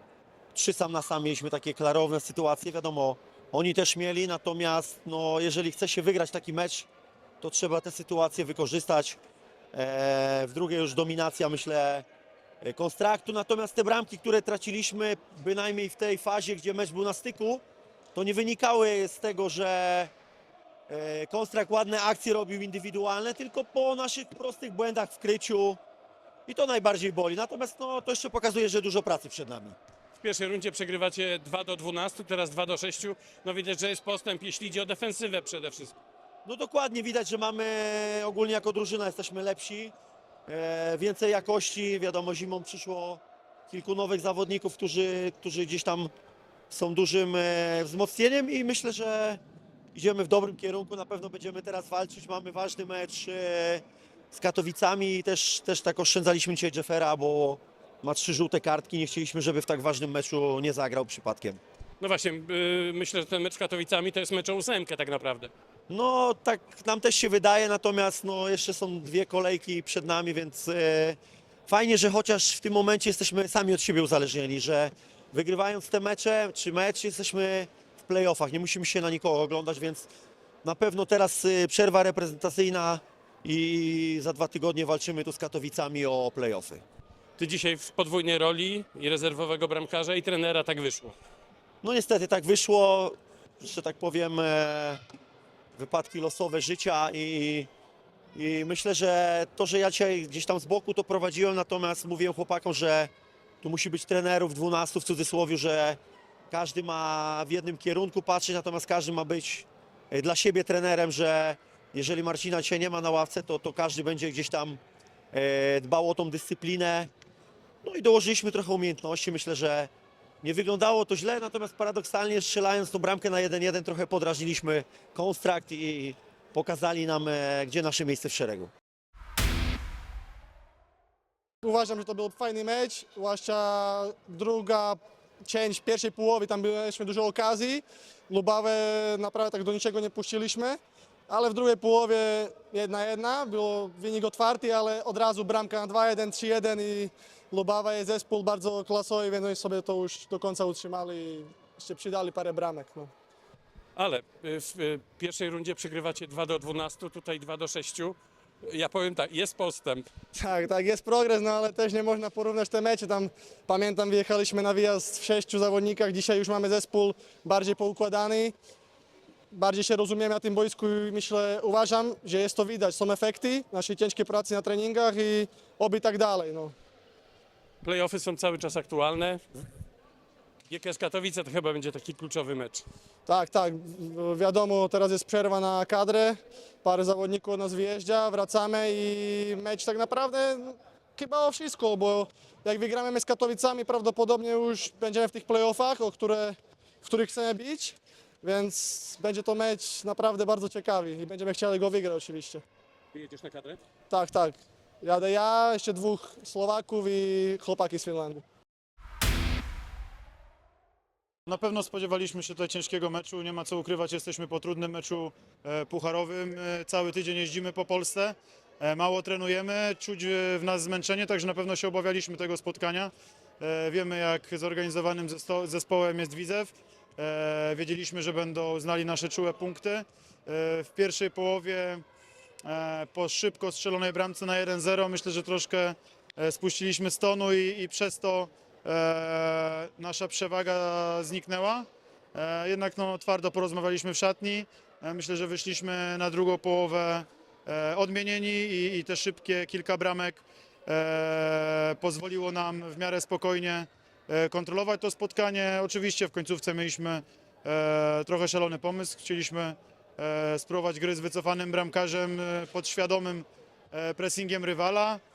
trzy sam na sam mieliśmy takie klarowne sytuacje. Wiadomo, oni też mieli, natomiast no, jeżeli chce się wygrać taki mecz, to trzeba te sytuacje wykorzystać. E, w drugiej już dominacja, myślę, konstraktu. Natomiast te bramki, które traciliśmy, bynajmniej w tej fazie, gdzie mecz był na styku, to nie wynikały z tego, że e, konstrakt ładne akcje robił indywidualne, tylko po naszych prostych błędach w kryciu. I to najbardziej boli. Natomiast no, to jeszcze pokazuje, że dużo pracy przed nami. W pierwszej rundzie przegrywacie 2 do 12, teraz 2 do 6. No widać, że jest postęp, jeśli idzie o defensywę przede wszystkim. No dokładnie widać, że mamy ogólnie jako drużyna jesteśmy lepsi. E, więcej jakości. Wiadomo, zimą przyszło kilku nowych zawodników, którzy, którzy gdzieś tam są dużym e, wzmocnieniem i myślę, że idziemy w dobrym kierunku. Na pewno będziemy teraz walczyć. Mamy ważny mecz e, z Katowicami i też, też tak oszczędzaliśmy dzisiaj Jeffera, bo ma trzy żółte kartki. Nie chcieliśmy, żeby w tak ważnym meczu nie zagrał przypadkiem. No właśnie, yy, myślę, że ten mecz z Katowicami to jest mecz o ósemkę tak naprawdę. No tak nam też się wydaje, natomiast no, jeszcze są dwie kolejki przed nami, więc e, fajnie, że chociaż w tym momencie jesteśmy sami od siebie uzależnieni, że wygrywając te mecze, czy mecz, jesteśmy playoffach, nie musimy się na nikogo oglądać, więc na pewno teraz e, przerwa reprezentacyjna i za dwa tygodnie walczymy tu z Katowicami o playoffy. Ty dzisiaj w podwójnej roli i rezerwowego bramkarza i trenera tak wyszło. No niestety tak wyszło, że tak powiem, e, wypadki losowe życia i, i myślę, że to, że ja dzisiaj gdzieś tam z boku to prowadziłem, natomiast mówiłem chłopakom, że tu musi być trenerów 12 w cudzysłowie, że każdy ma w jednym kierunku patrzeć, natomiast każdy ma być e, dla siebie trenerem, że jeżeli Marcina dzisiaj nie ma na ławce, to, to każdy będzie gdzieś tam e, dbał o tą dyscyplinę. No i dołożyliśmy trochę umiejętności. Myślę, że nie wyglądało to źle, natomiast paradoksalnie strzelając tą bramkę na 1-1 trochę podrażniliśmy konstrakt i pokazali nam, e, gdzie nasze miejsce w szeregu. Uważam, że to był fajny mecz, zwłaszcza druga część pierwszej połowy, tam mieliśmy dużo okazji. Lubawę naprawdę tak do niczego nie puściliśmy, ale w drugiej połowie jedna jedna, był wynik otwarty, ale od razu bramka na 2-1, 3-1 i Lubawa jest zespół bardzo klasowy, więc oni sobie to już do końca utrzymali i jeszcze przydali parę bramek. No. Ale y, w y, pierwszej rundzie przegrywacie 2 do 12, tutaj 2 do 6. Ja powiem tak, jest postęp. Tak, tak, jest progres, no ale też nie można porównać te mecze. Tam pamiętam, wyjechaliśmy na wyjazd w sześciu zawodnikach, dzisiaj już mamy zespół bardziej poukładany. Bardziej się rozumiemy na tym boisku i myślę, uważam, że jest to widać. Są efekty naszej ciężkiej pracy na treningach i oby tak dalej. No. Playoffy są cały czas aktualne. GKS Katowice to chyba będzie taki kluczowy mecz. Tak, tak, wi- wiadomo, teraz jest przerwa na kadrę, parę zawodników od nas wyjeżdża, wracamy i mecz tak naprawdę no, chyba o wszystko, bo jak wygramy my z Katowicami, prawdopodobnie już będziemy w tych playoffach, o które, w których chcemy bić, więc będzie to mecz naprawdę bardzo ciekawy i będziemy chcieli go wygrać oczywiście. Jedziesz na kadrę? Tak, tak. Jadę ja, jeszcze dwóch Słowaków i chłopaki z Finlandii. Na pewno spodziewaliśmy się tutaj ciężkiego meczu, nie ma co ukrywać, jesteśmy po trudnym meczu e, pucharowym. E, Cały tydzień jeździmy po Polsce, e, mało trenujemy, czuć w nas zmęczenie, także na pewno się obawialiśmy tego spotkania. Wiemy jak zorganizowanym zespołem jest Widzew. Wiedzieliśmy, że będą znali nasze czułe punkty. W pierwszej połowie po szybko strzelonej bramce na 1-0 myślę, że troszkę spuściliśmy z tonu i, i przez to e, nasza przewaga zniknęła. E, jednak no, twardo porozmawialiśmy w szatni. E, myślę, że wyszliśmy na drugą połowę odmienieni i, i te szybkie kilka bramek pozwoliło nam w miarę spokojnie kontrolować to spotkanie. Oczywiście w końcówce mieliśmy trochę szalony pomysł. Chcieliśmy spróbować gry z wycofanym bramkarzem pod świadomym pressingiem rywala.